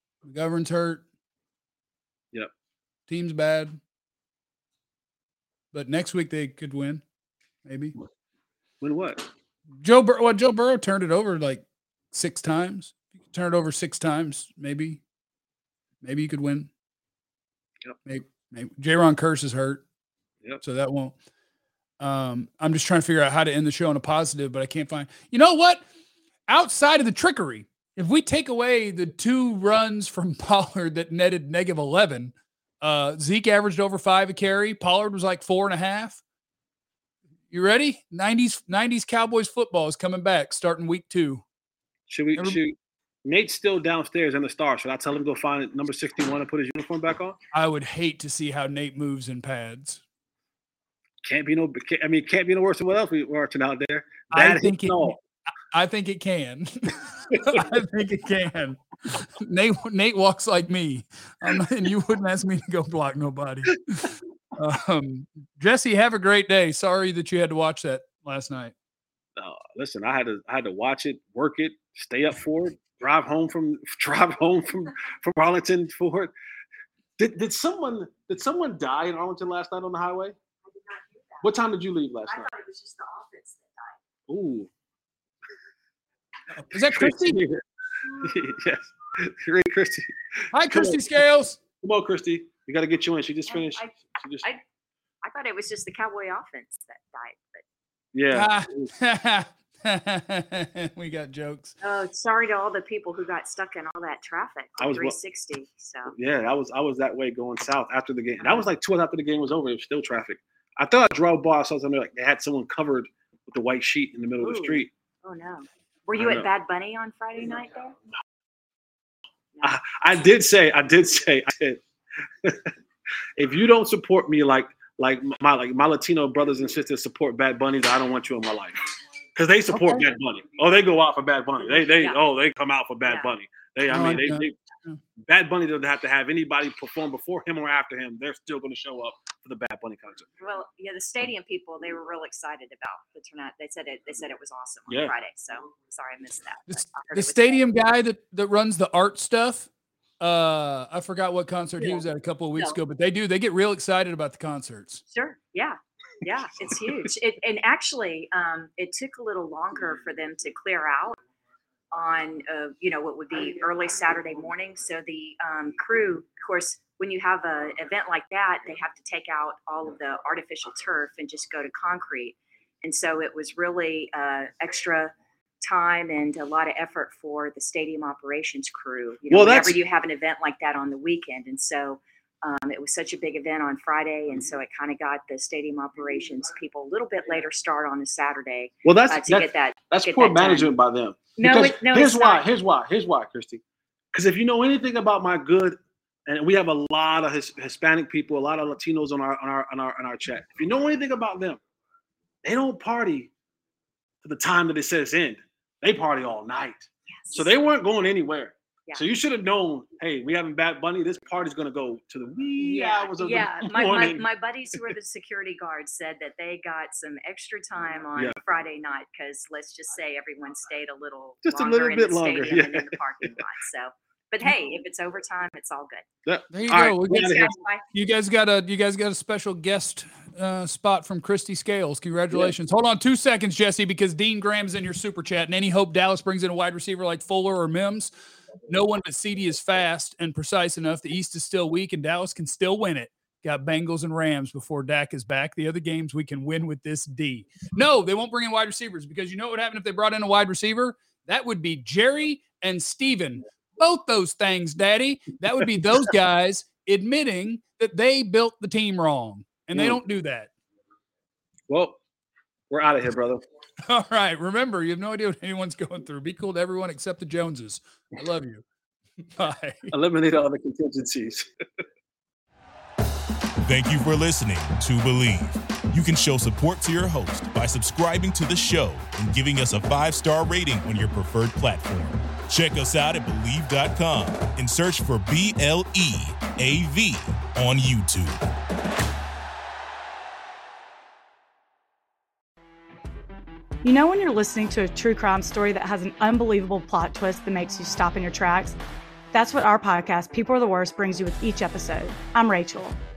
McGovern's hurt. Yep. Team's bad. But next week they could win, maybe. Win what? Joe Bur- well, Joe Burrow turned it over like six times. Turn it over six times, maybe. Maybe you could win. Yep. Maybe, maybe. Jayron Kearse is hurt. Yep. So that won't. Um, I'm just trying to figure out how to end the show on a positive, but I can't find. You know what? Outside of the trickery, if we take away the two runs from Pollard that netted negative 11, uh, Zeke averaged over five a carry. Pollard was like four and a half. You ready? 90s 90s Cowboys football is coming back starting week two. Should we? Should Nate's still downstairs in the star. Should I tell him to go find number 61 and put his uniform back on? I would hate to see how Nate moves in pads. Can't be no. I mean, can't be no worse than what else we are watching out there. I think it, all. I think it can. I think it can. Nate Nate walks like me, I'm not- and you wouldn't ask me to go block nobody. Um, Jesse, have a great day. Sorry that you had to watch that last night. Uh, listen, I had to. I had to watch it, work it, stay up for it. drive home from drive home from from Arlington for it. Did did someone did someone die in Arlington last night on the highway? I did not hear that. What time did you leave last I night? thought it was just the offense that died. Ooh, Is that Christy? yes, great Christy. Hi, Christy Scales. Come on, Christy. We got to get you in. She just I- finished. I- she just, I- I thought it was just the Cowboy offense that died. yeah. But Ah. we got jokes. oh, sorry to all the people who got stuck in all that traffic. I was 360. So Yeah, I was I was that way going south after the game. That was like two hours after the game was over. It was still traffic. I thought I drove by, I saw something like they had someone covered with the white sheet in the middle of the street. oh no. Were you at Bad Bunny on Friday night though? I, I did say, I did say, I said, if you don't support me like like my like my Latino brothers and sisters support Bad Bunny, then I don't want you in my life. Because they support Okay. Bad Bunny. Oh, they go out for Bad Bunny. They they Yeah. oh they come out for Bad Yeah. Bunny. They I No, mean I they, they Yeah. Bad Bunny doesn't have to have anybody perform before him or after him. They're still going to show up for the Bad Bunny concert. Well, yeah, the stadium people they were real excited about the turnout. They said it. They said it was awesome on Yeah. Friday. So sorry I missed that. The, but s- I heard the it was stadium guy that, that runs the art stuff. Uh, I forgot what concert he was at a couple of weeks No. ago, but they do. They get real excited about the concerts. Sure. Yeah. Yeah. It's huge. It, and actually, um, it took a little longer for them to clear out on, uh, you know, what would be early Saturday morning. So the um, crew, of course, when you have an event like that, they have to take out all of the artificial turf and just go to concrete. And so it was really uh, extra time and a lot of effort for the stadium operations crew. You know, Well, whenever that's- you have an event like that on the weekend. And so um, it was such a big event on Friday, and so it kind of got the stadium operations people a little bit later start on a Saturday Well, that's uh, to that's, get that. that's get poor that done. management by them. No, Because it, no, here's it's why. not. Here's why. Here's why, Christy. Because if you know anything about my good, and we have a lot of his, Hispanic people, a lot of Latinos on our on our on our on our chat. If you know anything about them, they don't party to the time that it says end. They party all night. Yes. So they weren't going anywhere. Yeah. So you should have known, hey, we having a Bad Bunny. This party's gonna go to the wee yeah, hours of yeah. the My, my, morning. my buddies who are the security guards said that they got some extra time on Yeah. Friday night because let's just say everyone stayed a little Just a little in bit the longer, stadium and yeah. in the parking lot. So, but hey, if it's overtime, it's all good. Yeah. There you All right, go. We we get- Thanks, guys. You guys got a you guys got a special guest uh, spot from Christy Scales. Congratulations. Hold on two seconds, Jesse, because Dean Graham's in your super chat. And any hope Dallas brings in a wide receiver like Fuller or Mims, no one but CeeDee is fast and precise enough. The East is still weak, and Dallas can still win it. Got Bengals and Rams before Dak is back. The other games we can win with this D. No, they won't bring in wide receivers because you know what would happen if they brought in a wide receiver? That would be Jerry and Stephen. Both those things, Daddy. That would be those guys admitting that they built the team wrong. And they don't do that. well, we're out of here, brother. All right. Remember, you have no idea what anyone's going through. Be cool to everyone except the Joneses. I love you. Bye. Eliminate all the contingencies. Thank you for listening to Bleav. You can show support to your host by subscribing to the show and giving us a five star rating on your preferred platform. Check us out at Bleav.com and search for B L E A V on YouTube. You know, when you're listening to a true crime story that has an unbelievable plot twist that makes you stop in your tracks? That's what our podcast, People Are the Worst, brings you with each episode. I'm Rachel.